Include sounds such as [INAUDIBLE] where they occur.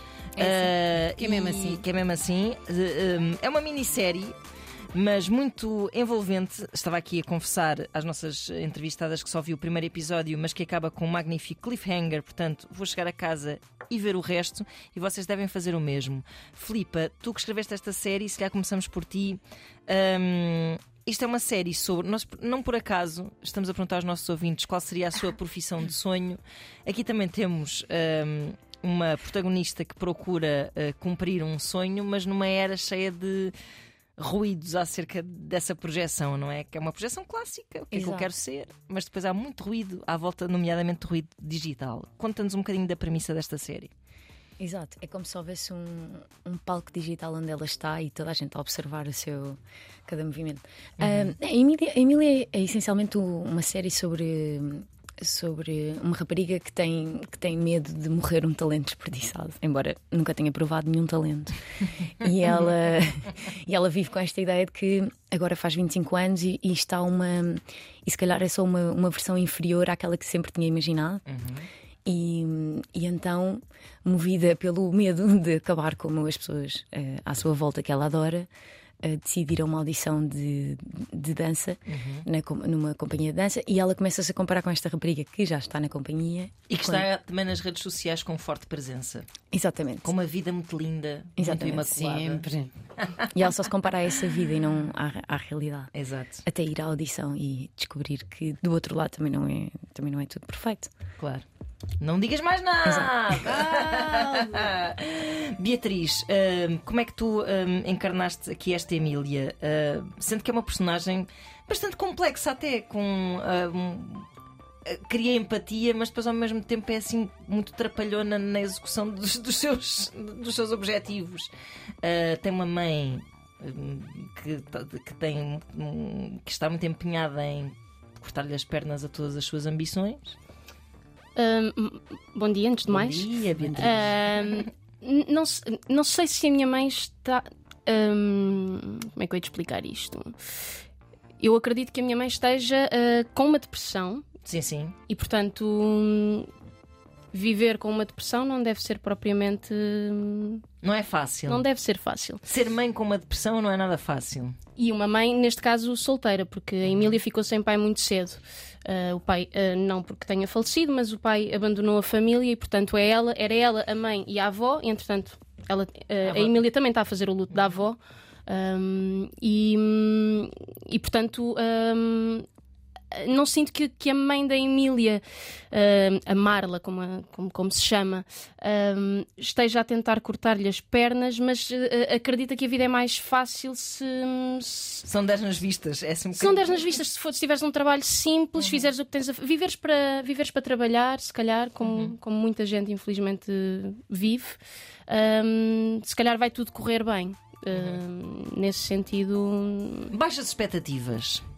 É Ah, que é mesmo e- assim. Que é mesmo assim. Eh, um, É uma minissérie. Mas muito envolvente. Estava aqui a confessar às nossas entrevistadas que só vi o primeiro episódio, mas que acaba com um magnífico cliffhanger. Portanto, vou chegar a casa e ver o resto, e vocês devem fazer o mesmo. Filipa, tu que escreveste esta série, se calhar começamos por ti. Hum, isto é uma série sobre. Nós, não por acaso, estamos a perguntar aos nossos ouvintes qual seria a sua [LAUGHS] profissão de sonho. Aqui também temos. hum, uma protagonista que procura uh, cumprir um sonho, mas numa era cheia de ruídos acerca dessa projeção, não é? Que é uma projeção clássica, o que é que eu Exato. quero ser, mas depois há muito ruído à volta, nomeadamente ruído digital. Conta-nos um bocadinho da premissa desta série. Exato, é como se houvesse um, um palco digital onde ela está e toda a gente a observar o seu cada movimento. Ah, a Emília, a Emília é essencialmente uma série sobre sobre uma rapariga que tem que tem medo de morrer um talento desperdiçado, embora nunca tenha provado nenhum talento. [LAUGHS] e ela e ela vive com esta ideia de que agora faz 25 anos e, e está uma e se calhar é só uma, uma versão inferior àquela que sempre tinha imaginado. E, e então, movida pelo medo de acabar como as pessoas eh, à sua volta que ela adora, eh, decide ir a uma audição de, de dança na com- numa companhia de dança e ela começa-se a comparar com esta rapariga que já está na companhia. E que está também nas redes sociais com forte presença, Exatamente. com uma vida muito linda, Exatamente, muito imaculada. Sempre. E ela só se compara a essa vida e não à, à realidade. Exato, Até ir à audição e descobrir que do outro lado também não é, também não é tudo perfeito. claro. Não digas mais nada! [LAUGHS] Beatriz, hum, como é que tu hum, encarnaste aqui esta Emília? Hum, sendo que é uma personagem bastante complexa, até com. hum, cria empatia, mas depois ao mesmo tempo é assim muito trapalhona na execução dos, dos seus, dos seus objetivos. Uh, tem uma mãe que, que tem que está muito empenhada em cortar-lhe as pernas a todas as suas ambições. Bom dia, antes de mais. Bom dia, Beatriz. N- não, não sei se a minha mãe está. ahm, como é que eu ia te explicar isto? Eu acredito que a minha mãe esteja ah, com uma depressão Sim, sim. e, portanto, viver com uma depressão não deve ser propriamente. hum, Não é fácil. Não deve ser fácil. Ser mãe com uma depressão não é nada fácil. E uma mãe, neste caso, solteira, porque a Emília ficou sem pai muito cedo. Ah, o pai, ah, não porque tenha falecido, mas o pai abandonou a família e, portanto, é ela, era ela, a mãe e a avó. E, entretanto, ela, ah, a avó. Emília também está a fazer o luto da avó. Ahm, e, hum, e, portanto, hum, não sinto que, que a mãe da Emília, hum, a Marla, como, a- como, como se chama, hum, esteja a tentar cortar-lhe as pernas, mas eh, acredita que a vida é mais fácil se, se- São 10 nas vistas. É assim um são bocadinho- 10 nas vistas. Se, for, se tiveres um trabalho simples, fizeres o que tens a viveres para viveres para trabalhar, se calhar, como, como muita gente infelizmente vive, se calhar vai tudo correr bem. Hum, nesse sentido, Baixas expectativas.